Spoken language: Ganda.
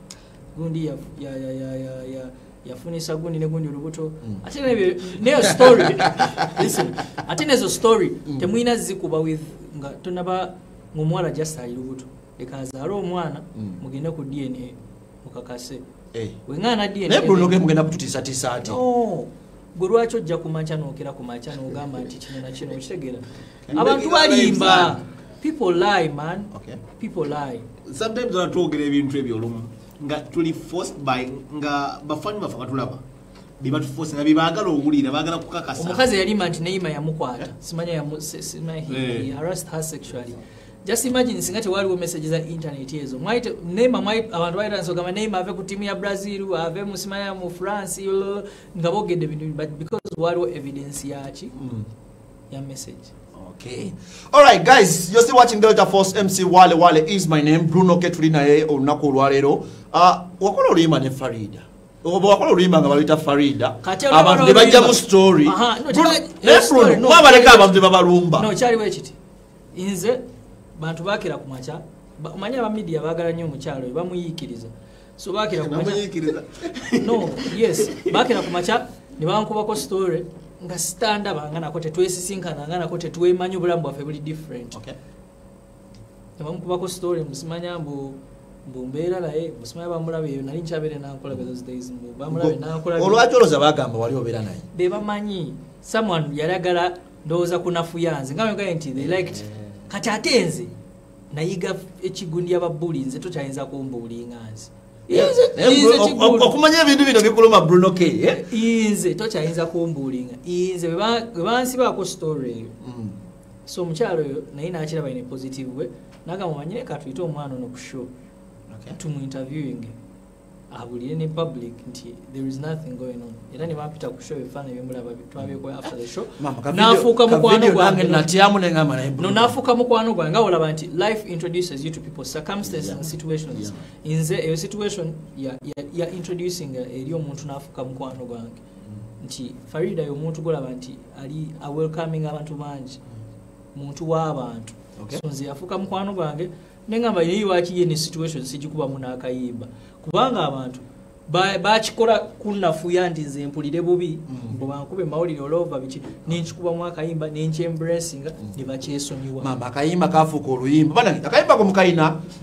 gundi ya- ya- ya- ya- ya- ya- yafunisa gundi ne gundi olubuto. Ate nebyo neyo story. Listen ate nezo story temwina zikuba with nga tonaba ngaomuwala just ali lubuto. Leka azaale omwana Mm. mugende ku dna mukakase. Eh. weŋŋaana dna naye bruno ge mugenda kututiisatiisa ati? Gwe lwaki ojja kumakya nokera ku makya nogamba nti kino nakino okitegeera? Abantu balimba people lie man. Okay. people lie. Sometimes ona twogera ebintu ebyo olumu nga tuli forced by nga bafanyi baffe batulaba bebatuforce nga bebaagala owulira baagala kukakasa. Omukazi yalimba nti neima yamukwata. Simanya Eh. just imagine singa tewaliwo message za internet ezo. Neima abantu baita nsogamba neima ave ku timu ya brazil ave mu simanya mu france nga bogedde bintu but because waliwo evidence yaki? Mm. ya message Okay. All right, guys, you're still watching Delta Force MC Wale Wale is my name. Bruno Ketuli naye olunaku olwaleero. Uh, wakola oluyimba ne Farida. Wakola oluyimba nga baluyita Farida. Abantu ne bajjamu story. Naye eh, Bruno, no. mwabaleka abantu ne babalumba. no kyaliwo ekiti nze bantu bakira ku makya ba- omanyi abamidiya baagala nnyo omukyalo oyo bamuyiikiriza so bakira ku makya no yes bakira ku makya ne bankubako story nga sitandaba nga nako tetwesisinkana nga nako tetwemanyi obulamu bwaffe buli different Okay. ne bamukubako story musimanya mbu mbu mbeera naye musimanya bamulabe eyo nali nkyabere nankolabe those days mbu bamulabe nankolabe Olwaki olowooza bagamba wali obeera naye? bebamanyi someone yalagala ndowooza kunafuyanze nga bwegaye nti they liked kati ate nze nayiga ekigundi yababuli nze tokyayinza kumbuulinga nze Kigulu. okumanya ebintu bino bikuluma Bruno K. eh? nze tokyayinza kumbuulinga nze bwe ba- bwe bansibaako story eyo Mm. so omukyalo oyo naye nakiraba ine positive we nagamba manyire katuyite omwana ono ku show Okay. Tumuinterviewing abulire ne public nti there is nothing going on. Era ne bampita ku show ebifaananyi byemulaba twabyekoy after the show. Mama, ka video- n'afuuka ka mukwano gwange natyamu ne ngamba naye no nafuuka mukwano gwange nga olaba nti life introduces you to people circumstances Yeah. and situations. Yeah. nze eyo situation ya, ya, ya introducing eri omuntu nafuuka mukwano gwange. Nti farida ye omuntu golaba nti ali awelcoming abantu bangi muntu w'abantu Okay. so nze yafuuka mukwano gwange nengamba yeyi wakiye ne situation sigikubamu n'akayimba kubanga abantu ba- bakikola kunnafuya nti nze mpulire bubi Mm. mbu bankube mawulire olova biki nenkikubamu akayimba nenkyembracinga ne bakyesonyiwa. Mama akayimba kafuuka oluyimba. Bana akayimba ko mukayina